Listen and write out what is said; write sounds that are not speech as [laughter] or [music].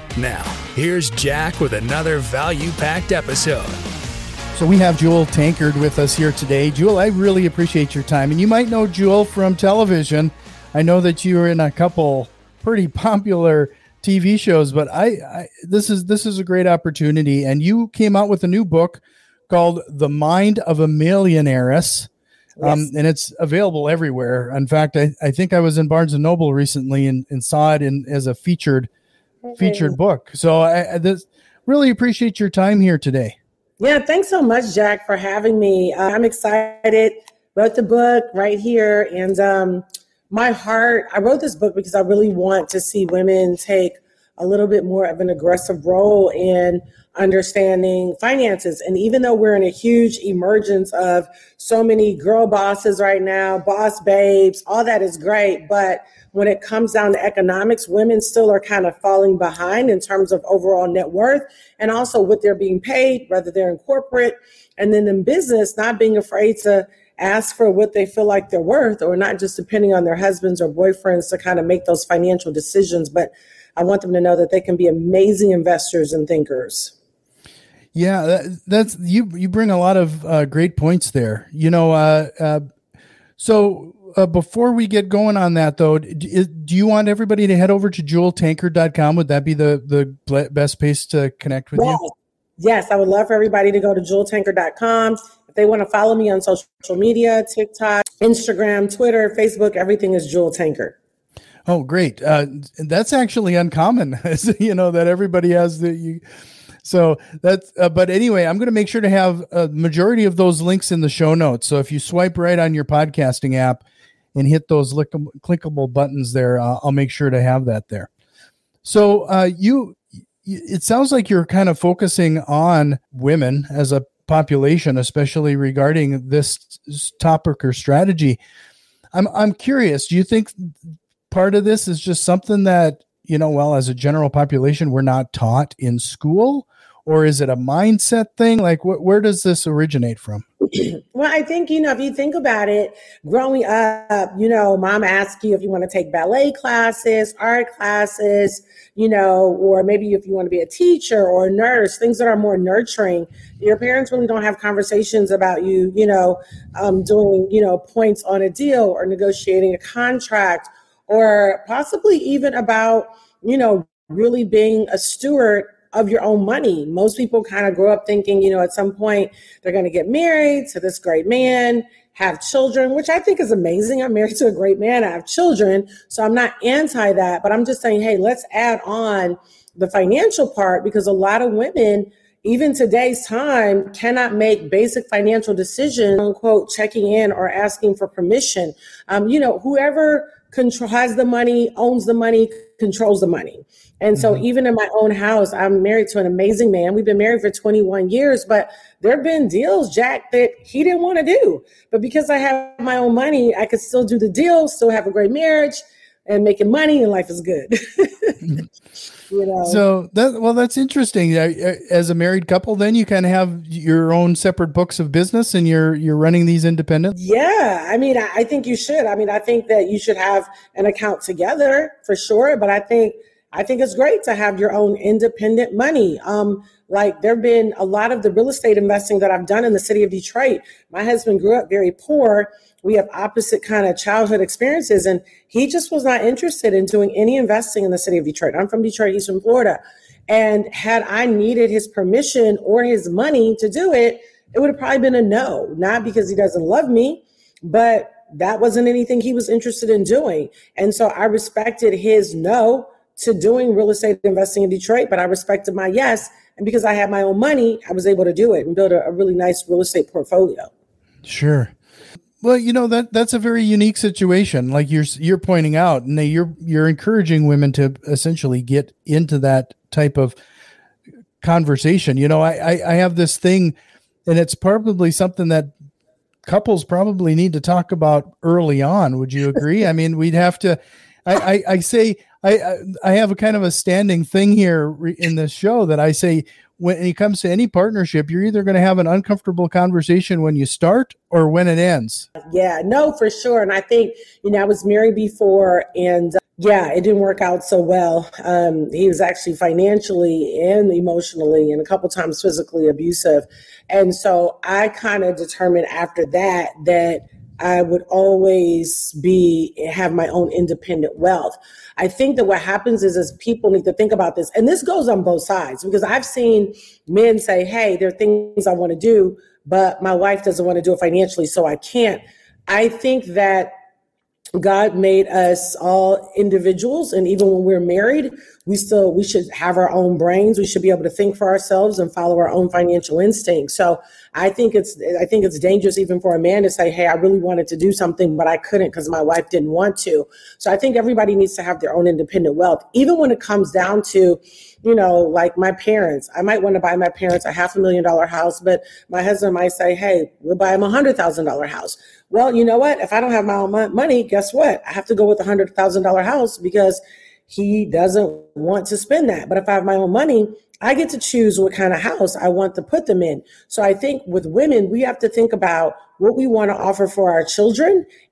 Now, here's Jack with another value packed episode. So we have Jewel Tankard with us here today. Jewel, I really appreciate your time. And you might know Jewel from television. I know that you were in a couple pretty [laughs] popular TV shows, but I, I this is this is a great opportunity. And you came out with a new book called The Mind of a Millionairess. Um, yes. Um, and it's available everywhere. In fact, I, I think I was in Barnes and Noble recently and, and saw it in as a featured okay. featured book. So I, I this, really appreciate your time here today. Yeah, thanks so much, Jack, for having me. Uh, I'm excited. Wrote the book right here, and um, my heart. I wrote this book because I really want to see women take a little bit more of an aggressive role in understanding finances. And even though we're in a huge emergence of so many girl bosses right now, boss babes, all that is great, but when it comes down to economics, women still are kind of falling behind in terms of overall net worth and also what they're being paid, whether they're in corporate and then in business, not being afraid to ask for what they feel like they're worth or not just depending on their husbands or boyfriends to kind of make those financial decisions. But I want them to know that they can be amazing investors and thinkers. Yeah, that, that's you. You bring a lot of uh, great points there. You know, uh, uh, so uh, before we get going on that though, do, do you want everybody to head over to jeweltankard.com? Would that be the, the best place to connect with yes. you? Yes, I would love for everybody to go to jeweltankard.com. If they want to follow me on social media, TikTok, Instagram, Twitter, Facebook, everything is Jewel Tankard. Oh, great. Uh, that's actually uncommon, [laughs] you know, that everybody has the, you, so that's uh, but anyway i'm going to make sure to have a majority of those links in the show notes so if you swipe right on your podcasting app and hit those clickable buttons there, uh, I'll make sure to have that there. So uh, you, it sounds like you're kind of focusing on women as a population, especially regarding this topic or strategy. I'm I'm curious. Do you think part of this is just something that you know, well, as a general population, we're not taught in school, or is it a mindset thing? Like, wh- where does this originate from? [clears throat] well, I think, you know, if you think about it, growing up, you know, mom asks you if you want to take ballet classes, art classes, you know, or maybe if you want to be a teacher or a nurse, things that are more nurturing. Your parents really don't have conversations about you, you know, um, doing, you know, points on a deal or negotiating a contract or possibly even about, you know, really being a steward of your own money. Most people kind of grow up thinking, you know, at some point they're going to get married to this great man, have children, which I think is amazing. I'm married to a great man, I have children. So I'm not anti that, but I'm just saying, hey, let's add on the financial part because a lot of women even today's time cannot make basic financial decisions, unquote, checking in or asking for permission. Um, you know, whoever control has the money, owns the money, controls the money. And so mm-hmm. even in my own house, I'm married to an amazing man. We've been married for 21 years, but there have been deals, Jack, that he didn't want to do. But because I have my own money, I could still do the deal, still have a great marriage and making money and life is good. [laughs] you know. So that well that's interesting. As a married couple then you kind of have your own separate books of business and you're you're running these independent? Yeah. I mean, I think you should. I mean, I think that you should have an account together for sure, but I think I think it's great to have your own independent money. Um, like there have been a lot of the real estate investing that I've done in the city of Detroit. My husband grew up very poor. We have opposite kind of childhood experiences, and he just was not interested in doing any investing in the city of Detroit. I'm from Detroit, he's from Florida. And had I needed his permission or his money to do it, it would have probably been a no, not because he doesn't love me, but that wasn't anything he was interested in doing. And so I respected his no to doing real estate investing in Detroit, but I respected my yes. And because I had my own money, I was able to do it and build a, a really nice real estate portfolio. Sure. Well, you know that that's a very unique situation, like you're you're pointing out, and you're you're encouraging women to essentially get into that type of conversation. You know, I I, I have this thing, and it's probably something that couples probably need to talk about early on. Would you agree? I mean, we'd have to. I, I, I say I I have a kind of a standing thing here in this show that I say when it comes to any partnership, you're either going to have an uncomfortable conversation when you start or when it ends. Yeah, no, for sure. And I think you know I was married before, and uh, yeah, it didn't work out so well. Um, he was actually financially and emotionally, and a couple times physically abusive. And so I kind of determined after that that I would always be have my own independent wealth. I think that what happens is is people need to think about this. And this goes on both sides because I've seen men say, "Hey, there are things I want to do, but my wife doesn't want to do it financially, so I can't." I think that God made us all individuals, and even when we're married, we still we should have our own brains. We should be able to think for ourselves and follow our own financial instincts. So I think it's I think it's dangerous even for a man to say, "Hey, I really wanted to do something, but I couldn't because my wife didn't want to." So I think everybody needs to have their own independent wealth, even when it comes down to you know, like my parents, I might want to buy my parents a half a million dollar house, but my husband might say, Hey, we'll buy him a hundred thousand dollar house. Well, you know what? If I don't have my own money, guess what? I have to go with a hundred thousand dollar house because he doesn't want to spend that. But if I have my own money, I get to choose what kind of house I want to put them in. So I think with women, we have to think about what we want to offer for our children